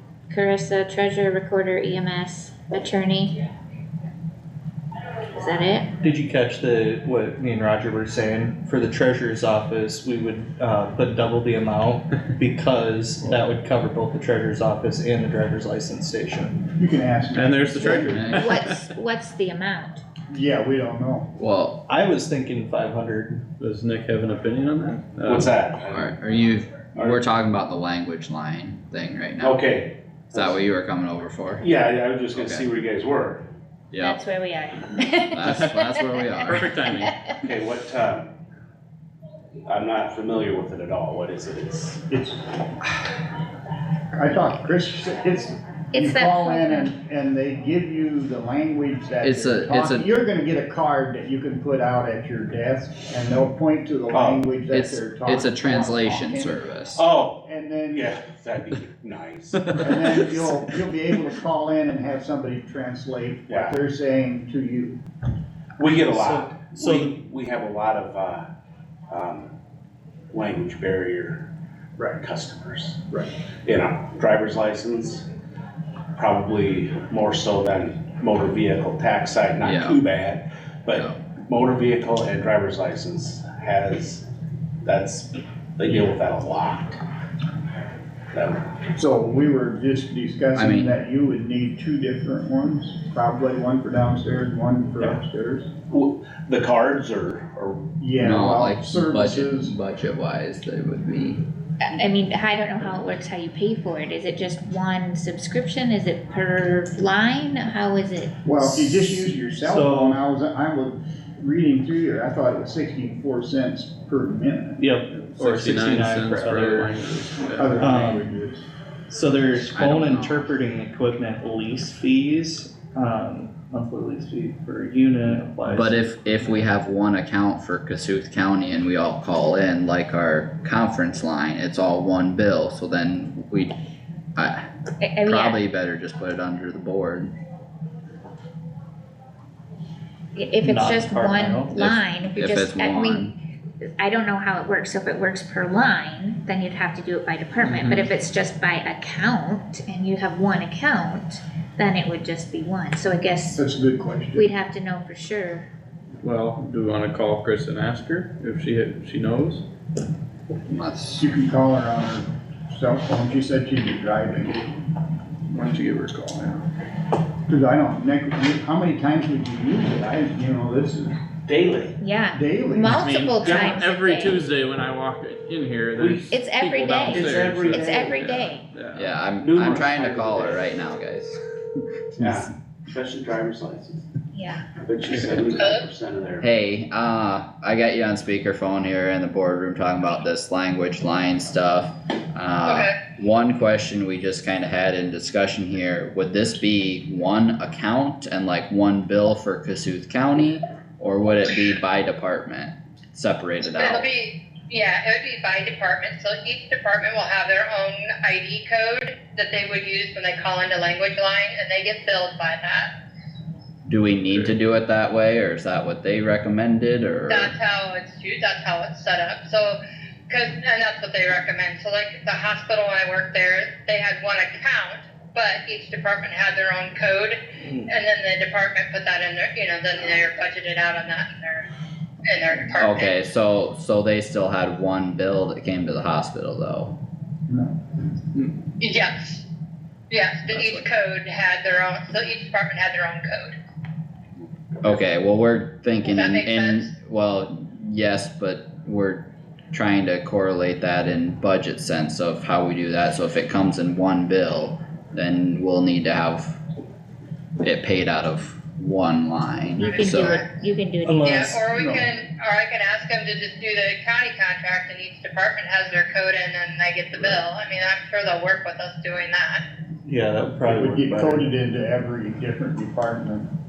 Carissa, treasurer, recorder, EMS, attorney. Is that it? Did you catch the, what me and Roger were saying? For the treasurer's office, we would, uh, put double the amount because that would cover both the treasurer's office and the driver's license station. You can ask me. And there's the treasure. Okay, What's, what's the amount? Yeah, we don't know. Well, I was thinking five hundred. Does Nick have an opinion on that? Uh, What's that? are, are you, we're talking about the language line thing right now. Okay, Is that what you were coming over for? yeah, yeah, I was just gonna see where you guys were. Yeah, That's where we are. that's, that's where we are. Perfect timing. Okay, what, uh, I'm not familiar with it at all. What is it? It's, It's. I thought Chris, said it's, you It's that call in program. and, and they give you the language that It's you're a- it's a- talking- You're gonna get a card that you can put out at your desk and they'll point to the language that Oh, It's, they're talking. it's a translation about. service. oh, And then, yeah, and that'd be nice. then you'll, you'll be able to call in and have somebody translate Yeah. what they're saying to you. We get a lot. So- so We, we have a lot of, uh, um, language barrier Right. customers. Right. You know, driver's license, probably more so than motor vehicle tax side, Yeah. not too bad. Yeah. But motor vehicle and driver's license has, that's, they deal with that a lot. That- So we were just I mean- discussing that you would need two different ones, probably one for downstairs, one for Yeah. upstairs. w- The cards are, are, Yeah, No, well, like services. budget, budget wise, they would be. I I mean, I don't know how it works, how you pay for it. Is it just one subscription? Is it per line? How is it? Well, if you just use your cell So- phone, I was, I was reading through here, I thought it was sixty-four cents per minute, Yep. Or sixty-nine for cents other. line. other Um, languages. So there's I don't phone know. interpreting equipment lease fees, um, monthly lease fee per unit applies. But if, if we have one account for Cassuth County and we all call in, like our conference line, it's all one bill, so then we, I, I, I mean, I- probably better just put it under the board. if it's Not just departmental. one If- line, if you're If just, it's I mean, one, I don't know how it works. So if it works per line, then you'd have to do it by department. But if it's just by account and you have one account, then it would just be one. So I guess That's a good question. we'd have to know for sure. Well, do we wanna call Chris and ask her if she, if she knows? let's, You can call her on her cell phone, she said she'd be driving, Why don't you give her a call now? cause I don't, Nick, you- how many times would you use it? I, you know, this is daily. Yeah, daily. I mean, multiple yeah, times a Every day. Tuesday when I walk in here, We- there's. It's every people day. It's downstairs. every It's every day. Yeah. yeah, I'm, I'm Numerous trying to times a call her day. right now, guys. Yeah, especially driver's license. Yeah. I bet you seventy-five percent of their Hey, uh, I got you on speakerphone here in the boardroom talking about this language line stuff. Uh, one question we just kinda had in discussion here, would this be one account and like one bill for Cassuth County? Or would it be by department, separated It'll out? be, yeah, it would be by department, so each department will have their own ID code that they would use when they call into language line, and they get billed by that. Do we need to do it that way, or is that what they recommended, or? That's how it's used, that's how it's set up, so, cause, and that's what they recommend, so like, the hospital when I worked there, they had one account, but each department had their own code, Hmm. and then the department put that in their, you know, then they're budgeted out on that in their, in their department. Okay, so, so they still had one bill that came to the hospital though? Yes, yes, the That's each what- code had their own, so each department had their own code. Okay, well, we're thinking Does that in, make in, sense? well, yes, but we're trying to correlate that in budget sense of how we do that, so if it comes in one bill, then we'll need to have it paid out of one You line, can do so. it, you can do it. Yeah, Unless, or we no. can, or I can ask them to just do the county contract and each department has their code and then they get the bill. I mean, I'm sure they'll work with us doing that. yeah, that It would would probably get work better. coded into every different department.